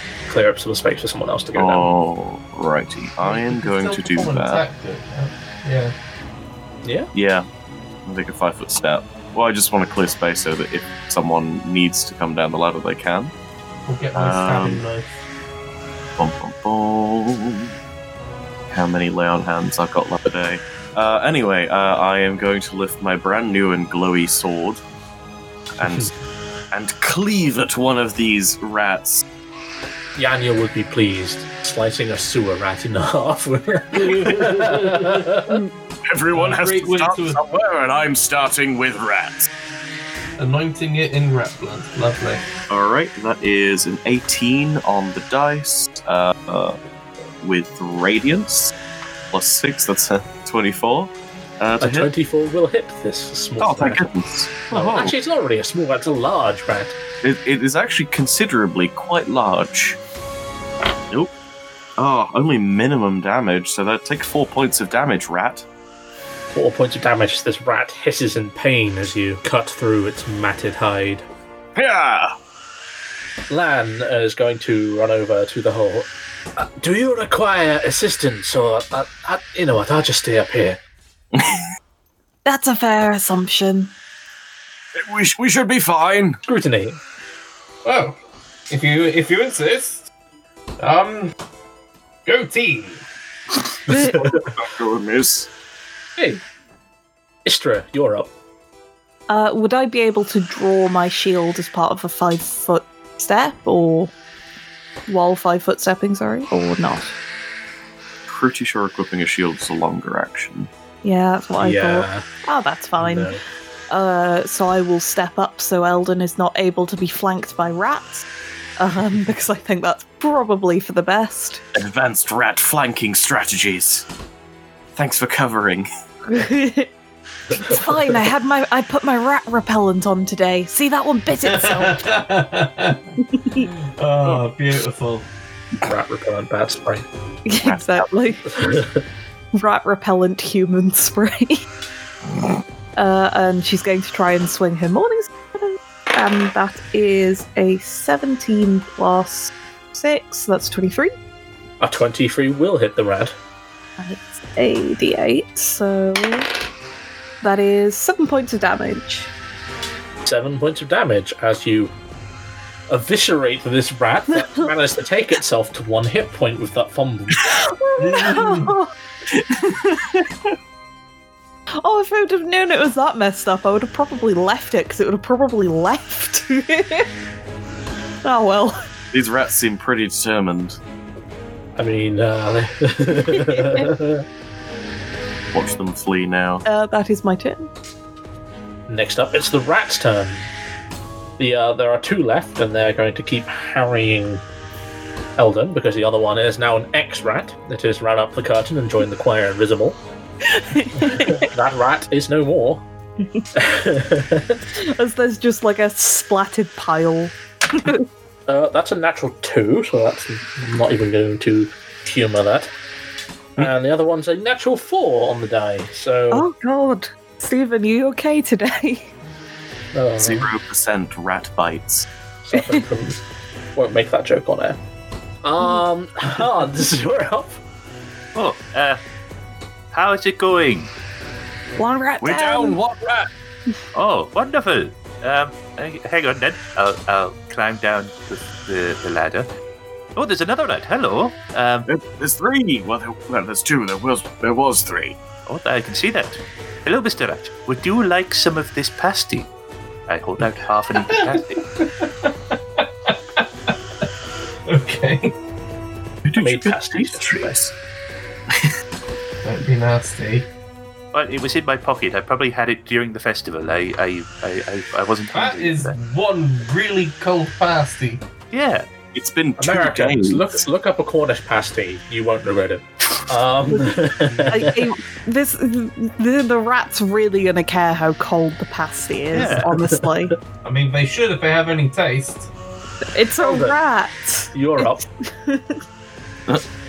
clear up some space for someone else to go Oh. down. Alrighty, I am You can going still to do perform an that. attack, don't you? Yeah. Yeah, I'll take a five foot step. Well, I just want to clear space so that if someone needs to come down the ladder, they can. We'll get my stabbing Um, knife. Bum, bum, bum. How many lay on hands I've got left today? Uh, anyway, uh, I am going to lift my brand new and glowy sword and and cleave at one of these rats. Yanya would be pleased, slicing a sewer rat in half. Everyone has Uh, Great to way start to- somewhere, and I'm starting with rats. Anointing it in rat blood. Lovely. All right, that is an 18 on the dice uh, uh, with radiance plus six. That's a 24. Uh, to A hit. 24 will hit this small Oh, thank rat. goodness! Oh. No, Actually, it's not really a small rat, it's a large rat. It, it is actually considerably quite large. Nope. Oh, only minimum damage, so that take four points of damage, rat. Four points of damage, this rat hisses in pain as you cut through its matted hide. Yeah. Lan uh, is going to run over to the hole. Uh, do you require assistance, or uh, uh, you know what? I'll just stay up here. That's a fair assumption. We, sh- we should be fine. Scrutiny. Well, Oh, if you if you insist, um, go team. Uh, Go and miss. Hey, Istra, you're up. Uh, would I be able to draw my shield as part of a five foot step or while five foot stepping, sorry, or not? Pretty sure equipping a shield is a longer action. Yeah, that's what I yeah. thought. Oh, that's fine. no. Uh, so I will step up so Eldon is not able to be flanked by rats, um, because I think that's probably for the best. Advanced rat flanking strategies. Thanks for covering. it's fine. I had my I put my rat repellent on today. See that one bit itself. oh, Ah, beautiful. Rat repellent bat spray. exactly. rat repellent human spray. uh, and she's going to try and swing her morning star. And that is a 17 plus 6, so that's 23. A 23 will hit the rat. And it's a d8, so that is 7 points of damage. Seven points of damage as you eviscerate this rat that managed to take itself to one hit point with that fumble. oh, Oh, if I would have known it was that messed up, I would have probably left it because it would have probably left. oh well. These rats seem pretty determined. I mean, uh, Watch them flee now. Uh, that is my turn. next up, it's the rat's turn. The uh, there are two left, and they're going to keep harrying Eldon because the other one is now an ex-rat that has ran up the curtain and joined the choir invisible. that rat is no more. As there's just like a splattered pile. Uh, that's a natural two, so that's I'm not even going to humour that. And the other one's a natural four on the die, so Oh god. Stephen, you okay today? uh, Zero percent rat bites. suffering from won't make that joke on air. Um, Hans, you're up. Oh, uh, how is it going? One rat We're down. down one rat. Oh, wonderful. Um, h- hang on then. I'll, I'll climb down the, the, the ladder. Oh, there's another rat. Hello. Um, There- There's three. Well, there, well, there's two. There was there was three. oh, I can see that. Hello, Mr. Rat. Would you like some of this pasty? I hold out half an inch of pasty. I Okay, made pasties. that'd be nasty. Well, it was in my pocket. I probably had it during the festival. I I, I, I, I wasn't That hungry, is but- one really cold pasty. Yeah. It's been two Americans, days. look look up a Cornish pasty. You won't regret it. Um, I- I- this the, the rat's really gonna care how cold the pasty is. Yeah. Honestly, I mean, they should if they have any taste. it's a Hold on. rat. you're up. Uh,